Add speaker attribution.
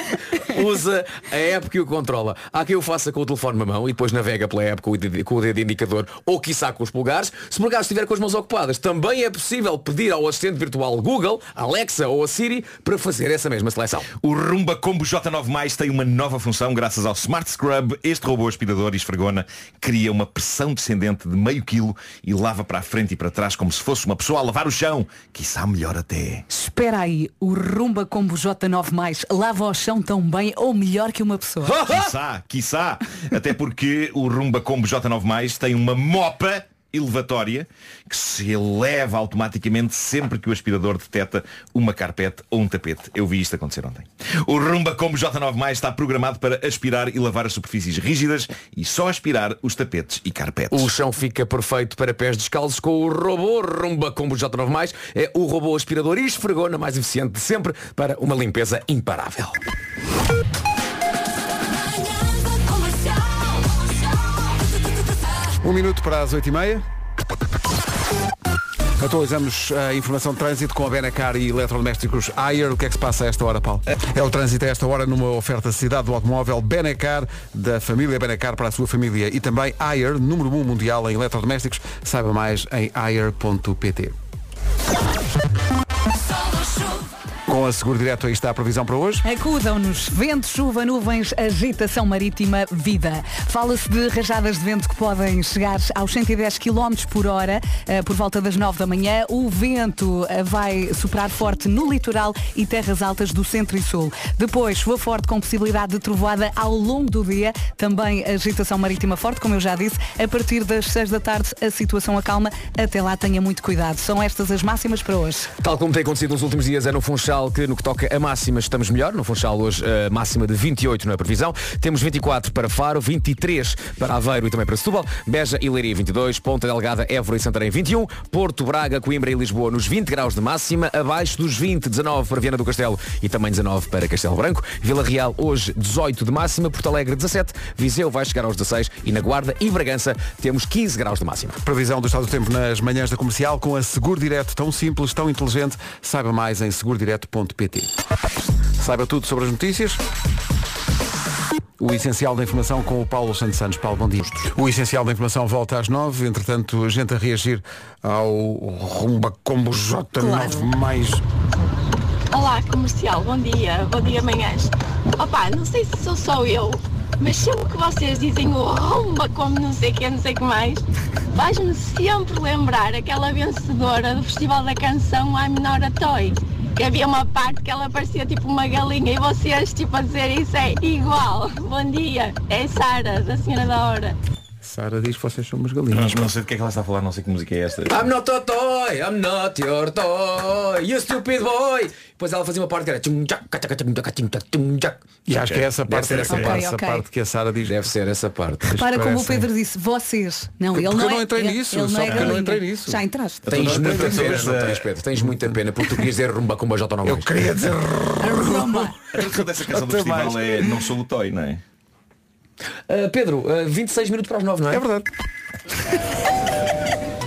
Speaker 1: usa a app que o controla. Há quem o faça com o telefone na mão e depois navega pela app com o dedo, com o dedo indicador ou quiçá com os polegares. Se o polegar estiver com as mãos ocupadas, também é possível pedir ao assistente virtual Google, Alexa ou a Siri para fazer essa mesma seleção.
Speaker 2: O Rumba Combo J9 tem uma nova função graças ao Smart Scrub. Este robô aspirador e esfregona cria uma pressão descendente de meio quilo e lava para a frente e para trás como se fosse uma pessoa a lavar o chão. Quiçá melhor até.
Speaker 3: Espera aí, o Rumba Combo J9+, lava o chão tão bem ou melhor que uma pessoa.
Speaker 2: Quiçá, quiçá. Até porque o Rumba Combo J9 tem uma mopa elevatória que se eleva automaticamente sempre que o aspirador detecta uma carpete ou um tapete. Eu vi isto acontecer ontem. O Rumba Combo J9 está programado para aspirar e lavar as superfícies rígidas e só aspirar os tapetes e carpetes.
Speaker 1: O chão fica perfeito para pés descalços com o robô Rumba Combo J9+, é o robô aspirador e esfregona mais eficiente de sempre para uma limpeza imparável.
Speaker 4: Um minuto para as oito e meia. Atualizamos a informação de trânsito com a Benacar e eletrodomésticos Ayer. O que é que se passa a esta hora, Paulo? É o trânsito a esta hora numa oferta Cidade do Automóvel Benacar, da família Benacar para a sua família. E também Ayer, número 1 um mundial em eletrodomésticos. Saiba mais em ayer.pt. Com a Seguro Direto aí está a previsão para hoje.
Speaker 3: Acudam-nos. Vento, chuva, nuvens, agitação marítima, vida. Fala-se de rajadas de vento que podem chegar aos 110 km por hora eh, por volta das 9 da manhã. O vento eh, vai soprar forte no litoral e terras altas do centro e sul. Depois, chuva forte com possibilidade de trovoada ao longo do dia. Também agitação marítima forte, como eu já disse. A partir das 6 da tarde, a situação acalma. Até lá, tenha muito cuidado. São estas as máximas para hoje.
Speaker 1: Tal como tem acontecido nos últimos dias, é no Funchal que, no que toca a máximas, estamos melhor. No Funchal, hoje, a máxima de 28 não é previsão. Temos 24 para Faro, 23 para Aveiro e também para Setúbal, Beja e Leiria 22, Ponta Delgada, Évora e Santarém 21, Porto, Braga, Coimbra e Lisboa nos 20 graus de máxima, abaixo dos 20, 19 para Viana do Castelo e também 19 para Castelo Branco. Vila Real, hoje, 18 de máxima, Porto Alegre, 17, Viseu vai chegar aos 16 e na Guarda e Bragança temos 15 graus de máxima.
Speaker 4: Previsão do estado do tempo nas manhãs da comercial com a Seguro Direto, tão simples, tão inteligente. Saiba mais em segurodireto.pt. Saiba tudo sobre as notícias. O essencial da informação com o Paulo Santos Santos. Paulo, bom dia. O essencial da informação volta às nove. Entretanto, gente a reagir ao Rumba Combo J9 mais.
Speaker 5: Olá, comercial, bom dia, bom dia manhãs. Opa, não sei se sou só eu, mas sempre que vocês dizem o rumba como não sei quem, não sei que mais, faz-me sempre lembrar aquela vencedora do Festival da Canção I'm Not a Toy. Que havia uma parte que ela parecia tipo uma galinha e vocês tipo a dizer isso é igual. Bom dia, é Sara, da Senhora da Hora.
Speaker 4: Sara diz que vocês são umas galinhas.
Speaker 2: Não, não sei de que é que ela está a falar, não sei que música é esta.
Speaker 1: I'm not a toy, I'm not your toy, you stupid boy. Depois ela fazia uma parte que era tchum tchac, tchac, tchum tchac, tchum tchac, tchum tchac.
Speaker 4: E acho que é essa
Speaker 1: Deve
Speaker 4: parte,
Speaker 1: ser
Speaker 4: essa parte,
Speaker 1: essa
Speaker 3: parte.
Speaker 4: essa
Speaker 3: Ok, ok.
Speaker 4: parte que a Sara diz.
Speaker 1: Deve ser essa parte.
Speaker 3: Para como o
Speaker 4: Parecem.
Speaker 3: Pedro disse, vocês. Não, ele
Speaker 4: Porque
Speaker 3: não
Speaker 4: eu não
Speaker 3: é,
Speaker 4: entrei
Speaker 3: ele-
Speaker 4: nisso,
Speaker 3: ele
Speaker 4: só
Speaker 3: não é
Speaker 4: porque eu não
Speaker 3: galinha.
Speaker 4: entrei nisso.
Speaker 3: Já entraste.
Speaker 1: Tens
Speaker 4: Então,
Speaker 1: muita
Speaker 4: nós
Speaker 1: pena,
Speaker 4: aprendemos
Speaker 1: não
Speaker 4: a-
Speaker 1: tens Pedro, tens muita pena, porque tu querias dizer rumba com uma J não Eu
Speaker 4: queria dizer
Speaker 3: rumba.
Speaker 2: A tradução dessa canção do
Speaker 1: Até
Speaker 2: festival
Speaker 1: mais.
Speaker 2: é Não Sou o Toy, não é?
Speaker 1: Pedro, ah, 26 minutos para as 9, não é? É
Speaker 4: verdade.